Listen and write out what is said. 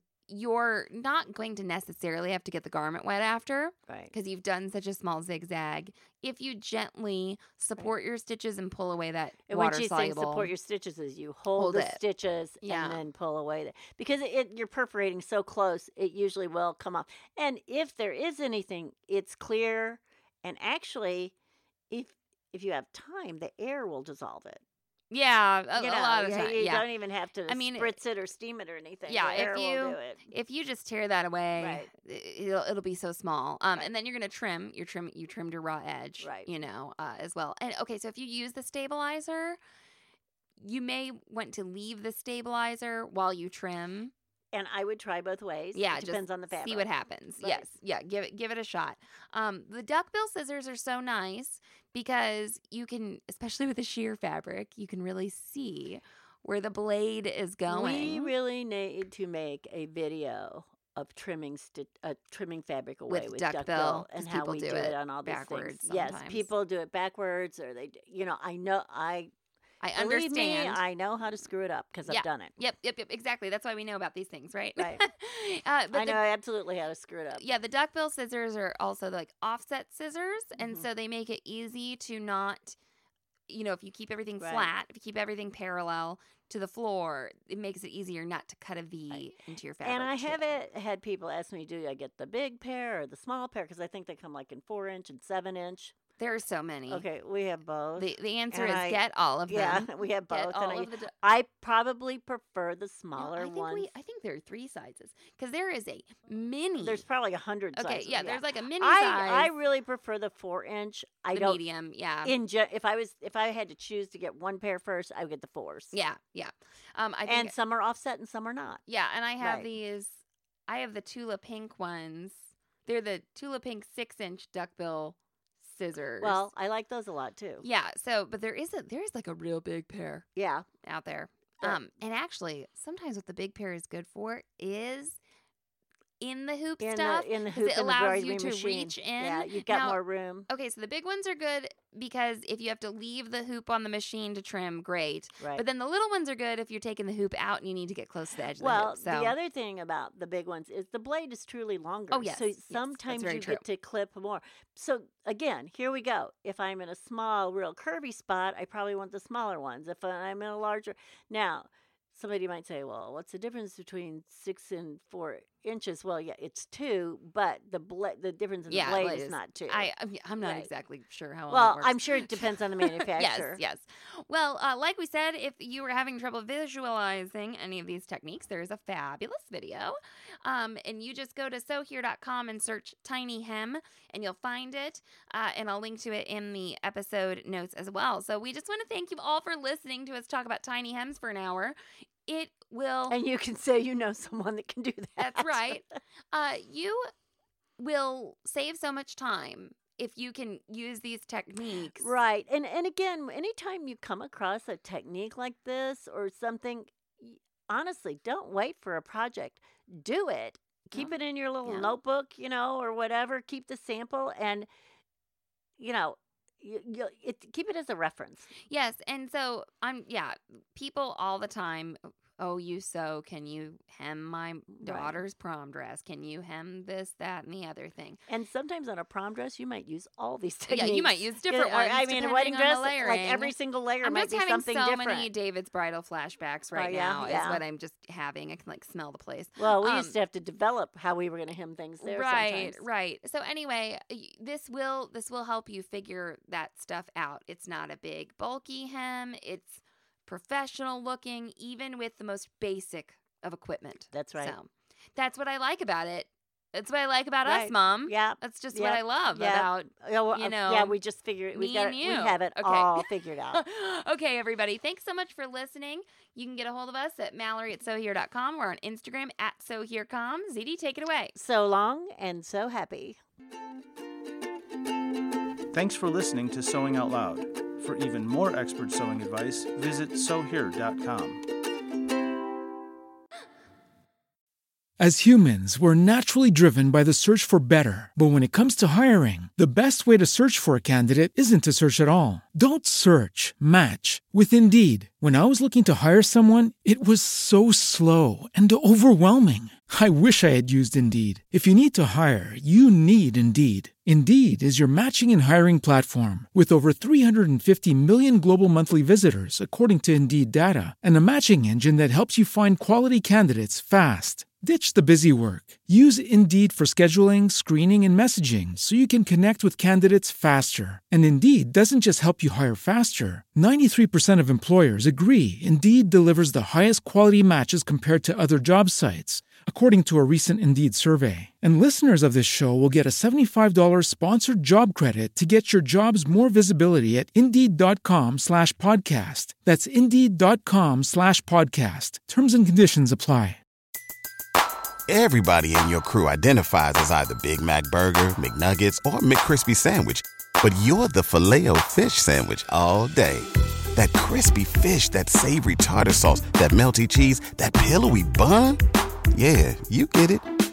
you're not going to necessarily have to get the garment wet after. Right. because you've done such a small zigzag. If you gently support your stitches and pull away that And when water she's saying soluble, support your stitches is you hold, Hold the it. stitches Yeah. and then pull away the, because it, you're perforating so close it usually will come off. And if there is anything, it's clear. And actually, if if you have time, the air will dissolve it. yeah, a, you a know, lot of you, time, you yeah. don't even have to I mean, spritz it or steam it or anything. yeah, the if air will you- do it. If you just tear that away, i- it'll, it'll be so small. Um, and then you're gonna trim your trim. You trimmed your raw edge, Right. You know, uh, as well. And okay, so if you use the stabilizer. You may want to leave the stabilizer while you trim. And I would try both ways. Yeah, it just depends on the fabric. See what happens. Right. Yes, yeah. Give it, give it a shot. Um, the duckbill scissors are so nice because you can, especially with the sheer fabric, you can really see where the blade is We going. really need to make a video of trimming sti- uh, trimming fabric away with, duck duckbill bill, 'cause and how people we do do, it it on all these backwards things. Yes, sometimes. people do it backwards, or they, d- you know, I know I I believe me, understand. I know how to screw it up because Yeah. I've done it. Yep, yep, yep. Exactly. That's why we know about these things, right? Right. uh, but I the- know absolutely how to screw it up. yeah, the duckbill scissors are also like offset scissors, and Mhm. so they make it easy to not, you know, if you keep everything Right. flat, if you keep everything parallel to the floor, it makes it easier not to cut a V into your fabric. And I too. have it, had people ask me, do I get the big pair or the small pair? Because I think they come like in four inch and seven inch. There are so many. Okay, we have both. The the answer And is I- get all of yeah, them. we have Get both. all and I, of the du- I probably prefer the No, smaller I think ones. we I think there are three sizes because there is a mini. There's probably a hundred. okay, sizes, yeah, there's like a mini I I size, really prefer the four inch. I the don't. medium, yeah. In ge- if I was if I had to choose to get one pair first, I would get the fours. Yeah, yeah. Um, I think and some are offset and some are not. Yeah, and I have Right. these. I have the Tula Pink ones. They're the Tula Pink six inch duckbill scissors. Well, oh. I like those a lot too. yeah. So, but there is a there is like a real big pair Yeah, out there. Yeah. Um, and actually, sometimes what the big pair is good for is in the hoop in stuff the in the 'cause hoop it and the allows rotary you to machine. reach in. Yeah, you've got Now- more room. Okay, so the big ones are good because if you have to leave the hoop on the machine to trim, great. Right. But then the little ones are good if you're taking the hoop out and you need to get close to the edge well, of the hoop. So the other thing about the big ones is the blade is truly longer. Oh, yes, So yes, that's sometimes very you true. get to clip more. So again, here we go. If I'm in a small, real curvy spot, I probably want the smaller ones. If I'm in a larger, now somebody might say, well, what's the difference between six and four inches? Well, yeah, it's two, but the bla- the difference in Yeah, the blade blade is, is- not two. I, I'm- I'm not Right. exactly sure how. all that well, works. I'm sure it depends on the manufacturer. Yes, yes. Well, uh, like we said, if you were having trouble visualizing any of these techniques, there is a fabulous video. Um, and you just go to sewhere.com and search tiny hem, and you'll find it. Uh, and I'll link to it in the episode notes as well. So we just want to thank you all for listening to us talk about tiny hems for an hour. It will. And you can say you know someone that can do that. That's right. Uh, you will save so much time if you can use these techniques. Right. And and again, anytime you come across a technique like this or something, y- honestly, don't wait for a project. Do it. Keep Yeah. it in your little Yeah. notebook, you know, or whatever. Keep the sample and you know, you, you, it, keep it as a reference. Yes, and so I'm yeah, people all the time, oh you so can you hem my daughter's prom dress? Can you hem this that and the other thing? And sometimes on a prom dress, you might use all these techniques. Yeah, you might use Yeah, different or, ones I mean, a wedding depending on dress, the like layering. every single layer I'm might just be having something so different. many David's bridal flashbacks right yeah, now yeah. is what I'm just having. I can like smell the place. well, we um, used to have to develop how we were going to hem things there. right sometimes. right so anyway y- this will this will help you figure that stuff out it's not a big bulky hem it's professional looking even with the most basic of equipment That's right. so that's what i like about it that's what i like about us Right. mom Yeah. that's just Yep. what i love Yep. about Yeah, well, you uh, know, yeah, we just figured we me got and it, you. we have it Okay. all figured out. okay, everybody. Thanks so much for listening. You can get a hold of us at Mallory at SoHere.com. We're on Instagram at SoHereCom. ZD, take it away. So long and so happy. Thanks for listening to Sewing Out Loud. For even more expert sewing advice, visit sewhere.com. As humans, we're naturally driven by the search for better. But when it comes to hiring, the best way to search for a candidate isn't to search at all. Don't search, match with Indeed. When I was looking to hire someone, it was so slow and overwhelming. I wish I had used Indeed. If you need to hire, you need Indeed. Indeed is your matching and hiring platform with over 350 million global monthly visitors, according to Indeed data, and a matching engine that helps you find quality candidates fast. Ditch the busy work. Use Indeed for scheduling, screening, and messaging so you can connect with candidates faster. And Indeed doesn't just help you hire faster. 93% of employers agree Indeed delivers the highest quality matches compared to other job sites, according to a recent Indeed survey. And listeners of this show will get a $75 sponsored job credit to get your jobs more visibility at Indeed.com slash podcast. That's Indeed.com slash podcast. Terms and conditions apply. Everybody in your crew identifies as either Big Mac Burger, McNuggets, or McCrispy Sandwich. But you're the filet fish Sandwich all day. That crispy fish, that savory tartar sauce, that melty cheese, that pillowy bun. Yeah, you get it.